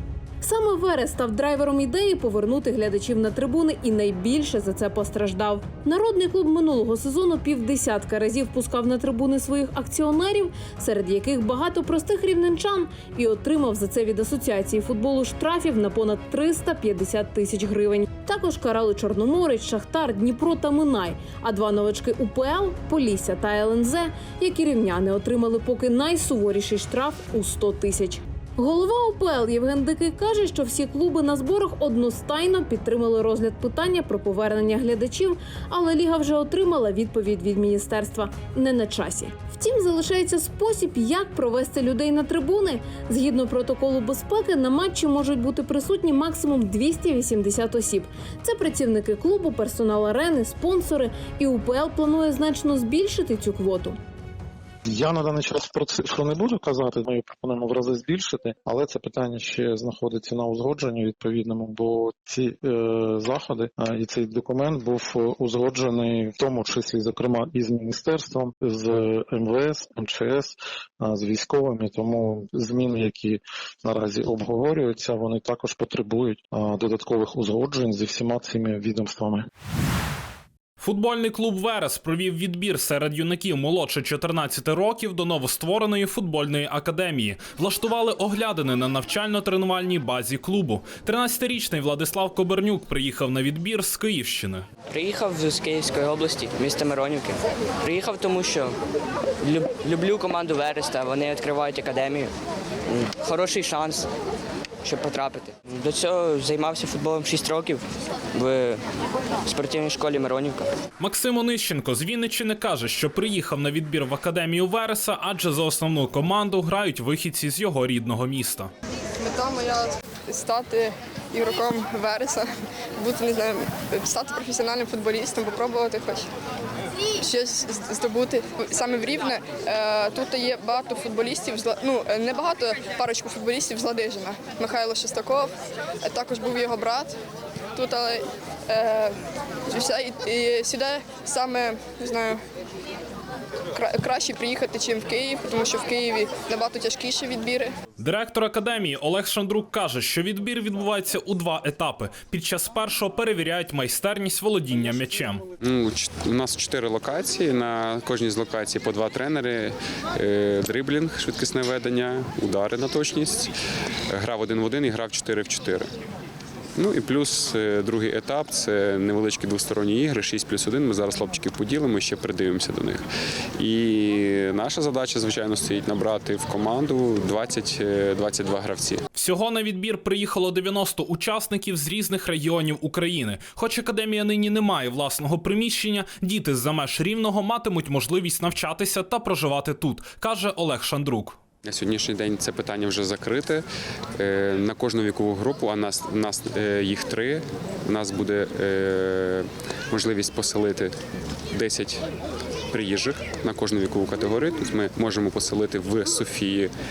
Саме Верес став драйвером ідеї повернути глядачів на трибуни і найбільше за це постраждав. Народний клуб минулого сезону півдесятка разів пускав на трибуни своїх акціонерів, серед яких багато простих рівненчан, і отримав за це від асоціації футболу штрафів на понад 350 тисяч гривень. Також карали Чорноморець, Шахтар, Дніпро та Минай. А два новачки УПЛ Полісся та ЛНЗ, які рівняни отримали поки найсуворіший штраф у 100 тисяч. Голова УПЛ Євген Дикий каже, що всі клуби на зборах одностайно підтримали розгляд питання про повернення глядачів, але ліга вже отримала відповідь від міністерства не на часі. Втім, залишається спосіб, як провести людей на трибуни. Згідно протоколу безпеки, на матчі можуть бути присутні максимум 280 осіб. Це працівники клубу, персонал арени, спонсори. І УПЛ планує значно збільшити цю квоту. Я на даний час про цифру не буду казати. Ми пропонуємо в рази збільшити, але це питання ще знаходиться на узгодженні відповідному, бо ці е, заходи е, і цей документ був е, узгоджений в тому числі, зокрема, і з міністерством, з МВС, МЧС, е, з військовими. Тому зміни, які наразі обговорюються, вони також потребують е, додаткових узгоджень зі всіма цими відомствами. Футбольний клуб Верес провів відбір серед юнаків молодше 14 років до новоствореної футбольної академії. Влаштували оглядини на навчально-тренувальній базі клубу. 13-річний Владислав Кобернюк приїхав на відбір з Київщини. Приїхав з Київської області, міста Миронівки. Приїхав тому, що люблю команду Вереста, вони відкривають академію. Хороший шанс, щоб потрапити. До цього займався футболом 6 років в спортивній школі Миронівка. Максим Онищенко з Вінниччини каже, що приїхав на відбір в академію Вереса, адже за основну команду грають вихідці з його рідного міста. Мета моя стати ігроком Вереса, бути не знаю, стати професіональним футболістом, попробувати хоч щось здобути. Саме в Рівне е, тут є багато футболістів, ну е, не багато, парочку футболістів з Ладижина. Михайло Шестаков, е, також був його брат тут, але е, сюди саме не знаю. Кра- Краще приїхати, чим в Київ, тому що в Києві набагато тяжкіші відбіри. Директор академії Олег Шандрук каже, що відбір відбувається у два етапи. Під час першого перевіряють майстерність володіння м'ячем. Ну, ч- у нас чотири локації. На кожній з локацій по два тренери: Е, дриблінг, швидкісне ведення, удари на точність, гра в один в один і гра в 4 в 4. Ну і плюс е, другий етап це невеличкі двосторонні ігри, 6 плюс 1. Ми зараз хлопчиків поділимо ще придивимося до них. І наша задача, звичайно, стоїть набрати в команду 20-22 гравці. Всього на відбір приїхало 90 учасників з різних регіонів України. Хоч академія нині не має власного приміщення, діти з-за меж рівного матимуть можливість навчатися та проживати тут, каже Олег Шандрук. На сьогоднішній день це питання вже закрите. Е, На кожну вікову групу, а нас, нас е, їх три. У нас буде е, можливість поселити 10 приїжджих на кожну вікову категорію. Тобто ми можемо поселити в Софії